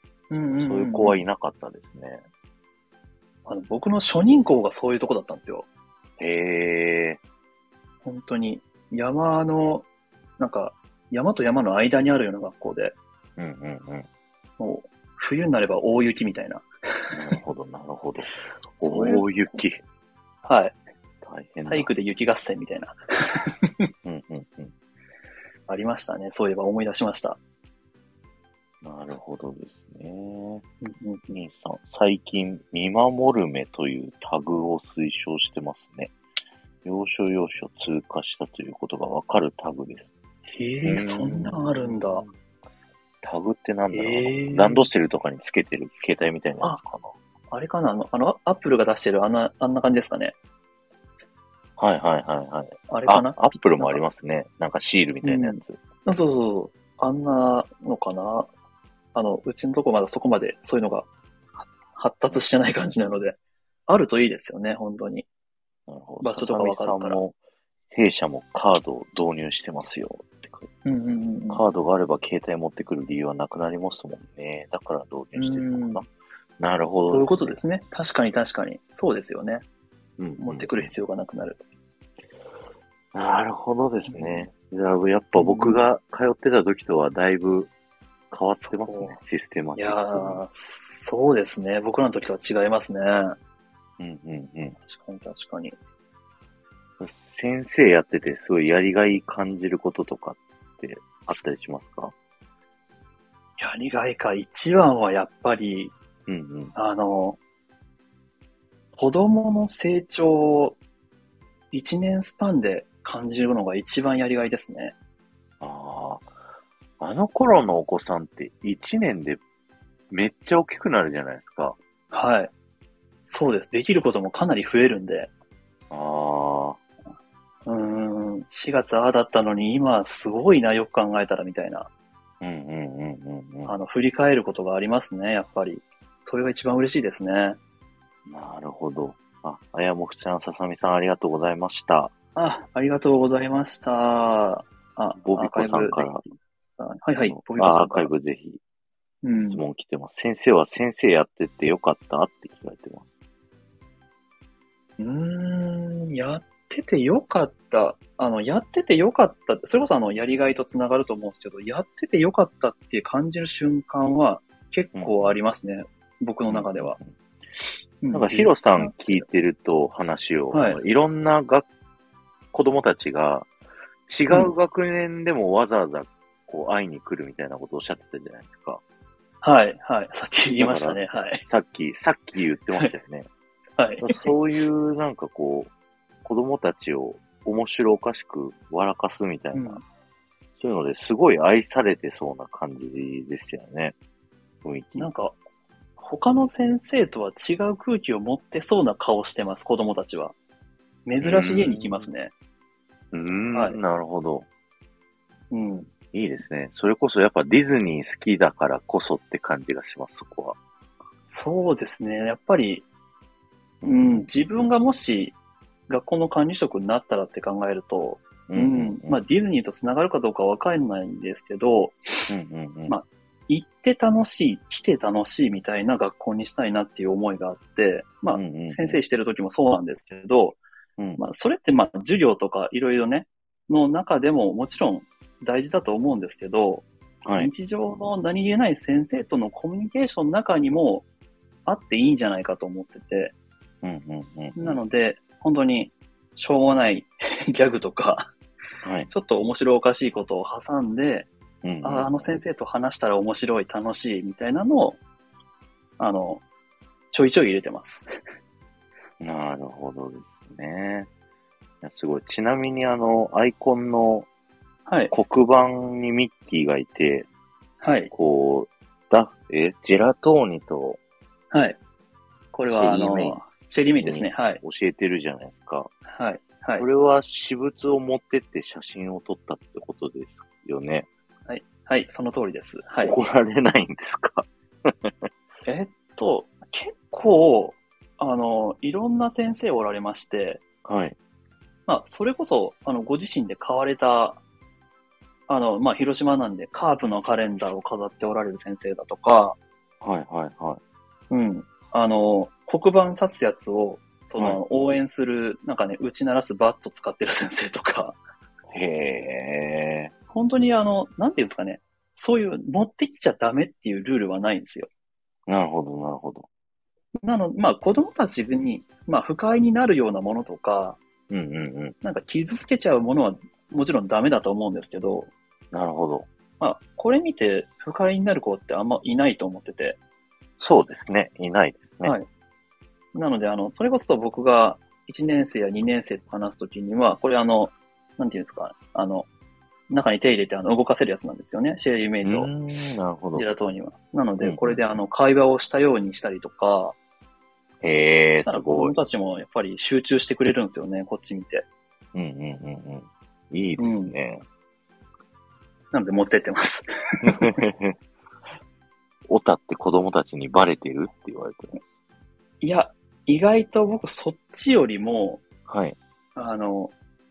うんそういう子はいなかったですね。あの僕の初任校がそういうとこだったんですよ。へえ本当に。山の、なんか、山と山の間にあるような学校で、うんうんうん。もう、冬になれば大雪みたいな。なるほど、なるほど。そういう大雪。はい。大変だ。体育で雪合戦みたいな。うんうんうん。ありましたね。そういえば思い出しました。なるほどですね。うんうん兄さん、最近、見守る目というタグを推奨してますね。要所要所通過したということがわかるタグです。へえ、そんなんあるんだ。タグってなんだろうな、えーランドセルとかにつけてる携帯みたいなやつかあれかなあの、あの、アップルが出してるあんな、あんな感じですかね。なはいはいはいはい。あれかなあ、アップルもありますね。なんかシールみたいなやつ。あそうそうそう。あんなのかな。あの、うちのとこまだそこまでそういうのがは発達してない感じなので、あるといいですよね、本当に。なるほど。場所とかわかるからさんも、弊社もカードを導入してますよって書いてうんうんうんうん。カードがあれば携帯持ってくる理由はなくなりますもんね。だから導入してるのかな。なるほど、そういうことですね。確かに確かに。そうですよね。うんうん。持ってくる必要がなくなる。なるほどですね。だいぶやっぱ僕が通ってた時とはだいぶ変わってますね。システマいティやッー、そうですね。僕らの時とは違いますね。クに。うんうんうん。確かに確かに。先生やっててすごいやりがい感じることとかってあったりしますかやりがいか。一番はやっぱり、うんうん。あの、子供の成長を一年スパンで感じるのが一番やりがいですね。ああ。あの頃のお子さんって1年でめっちゃ大きくなるじゃないですか。はい。そうです。できることもかなり増えるんで。ああ。うーん。4月ああだったのに今すごいな、よく考えたらみたいな。うんうんうんうんうん。あの、振り返ることがありますね、やっぱり。それが一番嬉しいですね。なるほど。あ、あやもふちゃん、ささみさん、ありがとうございました。あ、ありがとうございました。あ、ボビコさんからアーカイブできたはいはい、ボビコあさアんーかカイら。ブぜひうん質。問来てます。先生は先生やっててよかったって聞かれてます。うーん、やっててよかった。あの、やっててよかったって、それこそあの、やりがいとつながると思うんですけど、やっててよかったっていう感じる瞬間は結構ありますね。僕の中では。。ななんか、ヒロさん聞いてると話を、、はいろんなが子供たちが違う学年でもわざわざこう会いに来るみたいなことをおっしゃってたじゃないですか。はい、はい。さっき言いましたね。はい。さっき、さっき言ってましたよね。 はい。そういうなんかこう、子供たちを面白おかしく笑かすみたいな、そういうのですごい愛されてそうな感じでしたよね。雰囲気。なんか、他の先生とは違う空気を持ってそうな顔してます、子供たちは。珍しい家に行きますね。うーん、はいなるほど。うん。いいですね。それこそやっぱディズニー好きだからこそって感じがします、そこは。そうですね。やっぱり、うん、自分がもし学校の管理職になったらって考えると、ううんん。まあディズニーと繋がるかどうかわかんないんですけど、うんうんうん。まあ行って楽しい、来て楽しいみたいな学校にしたいなっていう思いがあって、まあ、先生してる時もそうなんですけど、うんまあ、それってまあ授業とかいろいろね、の中でももちろん大事だと思うんですけど、はい。日常の何気ない先生とのコミュニケーションの中にもあっていいんじゃないかと思ってて、うんうんうん。なので、本当に、しょうもない ギャグとか、はい。ちょっと面白おかしいことを挟んで、うんうんああの先生と話したら面白い、楽しいみたいなのを、あの、ちょいちょい入れてます。なるほどですね。いやすごい。ちなみにあの、アイコンのはい。黒板にミッキーがいて、はい。こう、ダッえ、ジェラトーニとはい。これは、あシェリーメイの、シェリーメイですね。はい。教えてるじゃないですか。はい。はいこ。れは私物を持ってって写真を撮ったってことですよね。はい。その通りです。はい。怒られないんですかえっと、結構、あの、いろんな先生おられまして、はい。まあ、それこそ、あの、ご自身で買われた、あの、まあ、広島なんで、カープのカレンダーを飾っておられる先生だとか、はいはいはい。うん、あの、黒板刺すやつを、その、応援する、なんかね、打ち鳴らすバット使ってる先生とか、へえ。本当にあの、なんていうんですかね、そういう、持ってきちゃダメっていうルールはないんですよ。なるほど、なるほど。なので、まあ、子供たちに、まあ、不快になるようなものとか、うんうんうん。なんか傷つけちゃうものはもちろんダメだと思うんですけど、なるほど。まあ、これ見て不快になる子ってあんまいないと思ってて、そうですね。いないですね。はいなので、あの、それこそ僕が1年生や2年生と話すときには、これあの、なんていうんですか、あの、中に手入れてあの動かせるやつなんですよね。シェリーメイうとーん、なるほどジェ。ラトーニは。なのうで、んこれであの、会話をしたようにしたりとか、へえ、したらす子ご供い。たちもやっぱり集中してくれるんですよね、こっち見て。うんうんうんうん。いいですね。なので持ってってます。 オタって子供たちにバレてるって言われてね。いや、意外と僕そっちよりも、はい。あの、